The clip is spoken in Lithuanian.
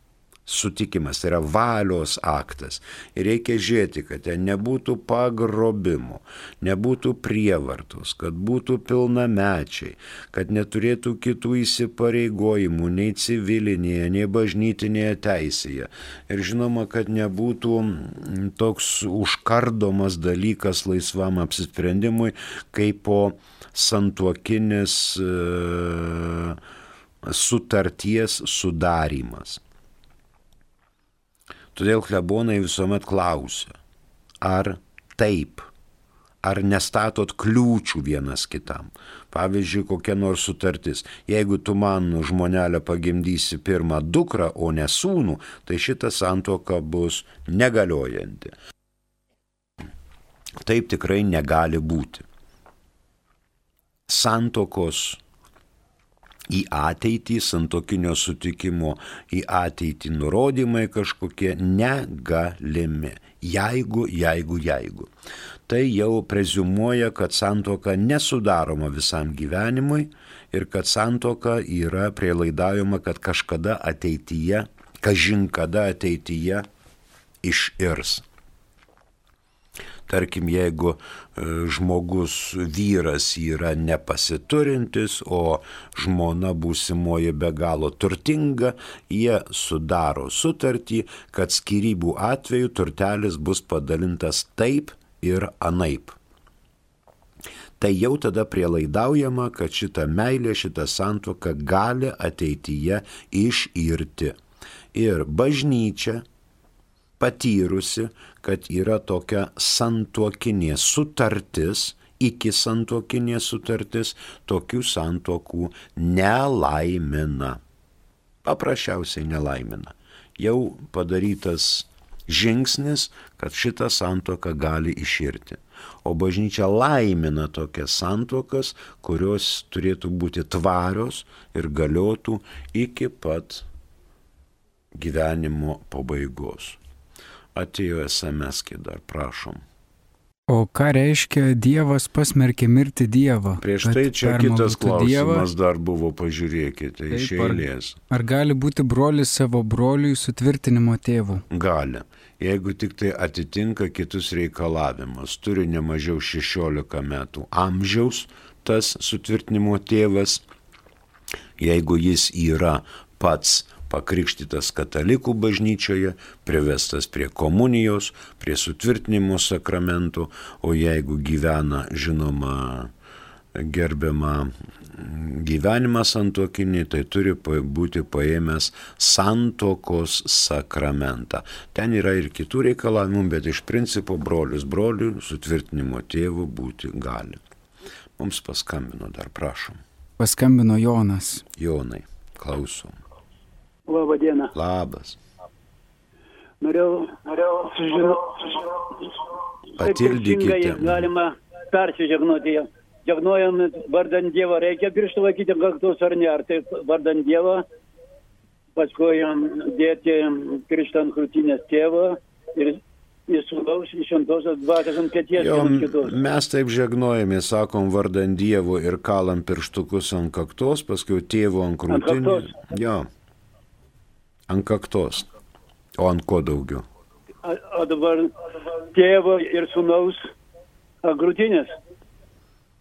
sutikimas, tai yra valios aktas. Ir reikia žiūrėti, kad ten nebūtų pagrobimų, nebūtų prievartos, kad būtų pilnamečiai, kad neturėtų kitų įsipareigojimų nei civilinėje, nei bažnytinėje teisėje. Ir žinoma, kad nebūtų toks užkardomas dalykas laisvam apsisprendimui, kaip po santuokinis e, sutarties sudarimas. Todėl klebonai visuomet klausia, ar taip, ar nestatot kliūčių vienas kitam. Pavyzdžiui, kokia nors sutartis. Jeigu tu man žmonelę pagimdysi pirmą dukrą, o ne sūnų, tai šita santoka bus negaliojanti. Taip tikrai negali būti. Santokos į ateitį, santokinio sutikimo į ateitį nurodymai kažkokie negalimi. Jeigu, jeigu, jeigu. Tai jau prezumuoja, kad santoka nesudaroma visam gyvenimui ir kad santoka yra prielaidavima, kad kažkada ateityje, kažin kada ateityje iširs. Tarkim, jeigu žmogus vyras yra nepasiturintis, o žmona būsimoji be galo turtinga, jie sudaro sutartį, kad skirybų atveju turtelis bus padalintas taip ir anaip. Tai jau tada prielaidaujama, kad šita meilė, šita santoka gali ateityje iširti. Ir bažnyčia patyrusi, kad yra tokia santuokinė sutartis, iki santuokinė sutartis, tokių santuokų nelaimina. Paprasčiausiai nelaimina. Jau padarytas žingsnis, kad šita santoka gali iširti. O bažnyčia laimina tokias santokas, kurios turėtų būti tvarios ir galiotų iki pat gyvenimo pabaigos atėjo SMS, kai dar prašom. O ką reiškia Dievas pasmerkė mirti Dievą? Prieš tai čia kitas klausimas dievą? dar buvo, pažiūrėkite, iš eilės. Ar, ar gali būti brolis savo broliui sutvirtinimo tėvu? Gali, jeigu tik tai atitinka kitus reikalavimus, turi ne mažiau 16 metų amžiaus tas sutvirtinimo tėvas, jeigu jis yra pats pakrikštytas katalikų bažnyčioje, privestas prie komunijos, prie sutvirtinimo sakramentų, o jeigu gyvena, žinoma, gerbiama gyvenimą santokinį, tai turi būti paėmęs santokos sakramentą. Ten yra ir kitų reikalavimų, bet iš principo brolius brolių sutvirtinimo tėvų būti gali. Mums paskambino dar, prašom. Paskambino Jonas. Jonai, klausom. Labą dieną. Labas. Norėjau, norėjau sužinoti. Patildykite. Galima persižegnoti žegnojam vardant Dievą, reikia pirštų laikyti kaktus ar ne, ar tai vardant Dievą, paskui dėti pirštą ant krūtinės tėvą ir dvasios ant pėties. Jo, mes taip žegnojame, sakom vardant Dievo ir kalam pirštukus ant kaktos, paskui tėvo ant krūtinės. Jo, ant kaktos. O ant ko daugiau? O, o dabar tėvo ir sūnaus ant krūtinės